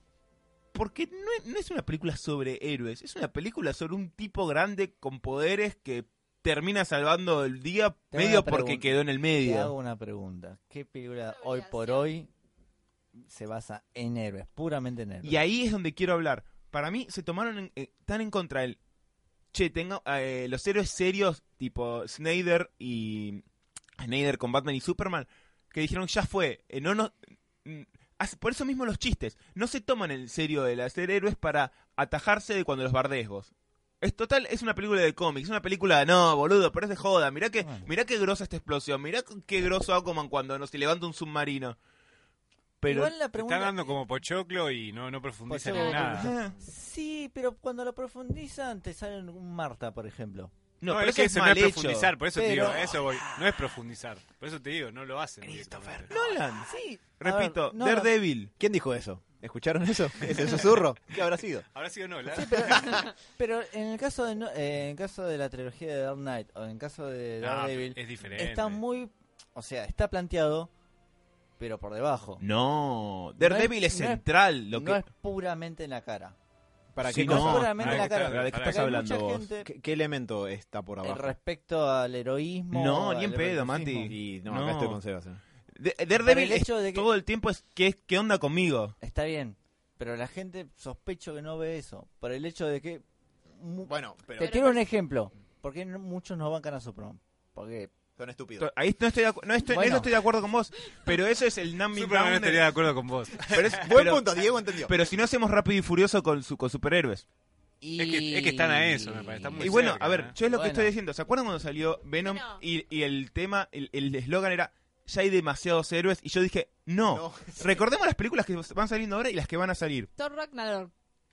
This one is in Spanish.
porque no es, no es una película sobre héroes, es una película sobre un tipo grande con poderes que termina salvando el día Te hago medio una porque pregunta. quedó en el Te hago medio. una pregunta. ¿Qué película Una hoy por obligación. hoy se basa en héroes? Puramente en héroes. Y ahí es donde quiero hablar. Para mí se tomaron en- eh, tan en contra el... Che, tengo eh, los héroes serios tipo Snyder y... Snyder con Batman y Superman, que dijeron ya fue, eh, no nos... mm, hace- Por eso mismo los chistes, no se toman en serio el hacer héroes para atajarse de cuando los bardesgos. Es total, es una película de cómics, es una película, no, boludo, pero es de joda. Mirá que, Bueno. mirá qué grosa esta explosión, mirá qué groso Aquaman cuando nos levanta un submarino. Pero Igual la Te Está pregunta. dando como pochoclo y no, no profundiza Pochoclo. en nada. Ah, Sí, pero cuando lo profundizan te salen un Marta, por ejemplo. no, No, pero es que eso no mal es hecho. profundizar, por eso te Pero- digo, a eso voy. No es profundizar, por eso te digo, no lo hacen. Christopher, directamente. Nolan, Sí. Ah, repito, no, Daredevil. ¿Quién dijo eso? ¿Escucharon eso? ¿Ese susurro? ¿Qué habrá sido? Habrá sido Nolan. Pero en el caso de no- eh, en caso de la trilogía de Dark Knight o en el caso de Ah, No, Daredevil, Ah, es diferente. está muy, o sea, está planteado, pero por debajo. No, Daredevil No es, es- no es- central, lo que... No es puramente en la cara. ¿Para Sí, qué, no. ah, No, es cosa? puramente en la cara. ¿De qué Porque estás Porque hay hablando mucha vos? gente, ¿Qué, qué elemento está por eh, abajo? respecto al heroísmo. No, ni en al pedo, romanticismo. Mati. Y no, acá No. estoy con Sebas. eh. De- Para Daredevil el hecho de es- que- todo el tiempo es ¿qué, qué onda conmigo? Está bien, pero la gente sospecho que no ve eso. Por el hecho de que. mu- Bueno, pero te tiro un ejemplo. Porque muchos no bancan a Superman. Porque. son estúpidos. To- Ahí no estoy de, acu- no estoy, en Bueno. eso estoy de acuerdo con vos, pero eso es el Nambi Superman no estaría de acuerdo con vos. pero, es- Buen pero- punto, Diego entendió. pero si no hacemos rápido y furioso con, su, con superhéroes. Es que- es que están a eso, me parece, están Muy y bueno, cerca, a ver, ¿eh? yo es lo que Bueno. estoy diciendo. ¿Se acuerdan cuando salió Venom Bueno. y, y el tema, el el eslogan era ya hay demasiados héroes? Y yo dije, no. No. Recordemos las películas que van saliendo ahora y las que van a salir. Thor Ragnarok.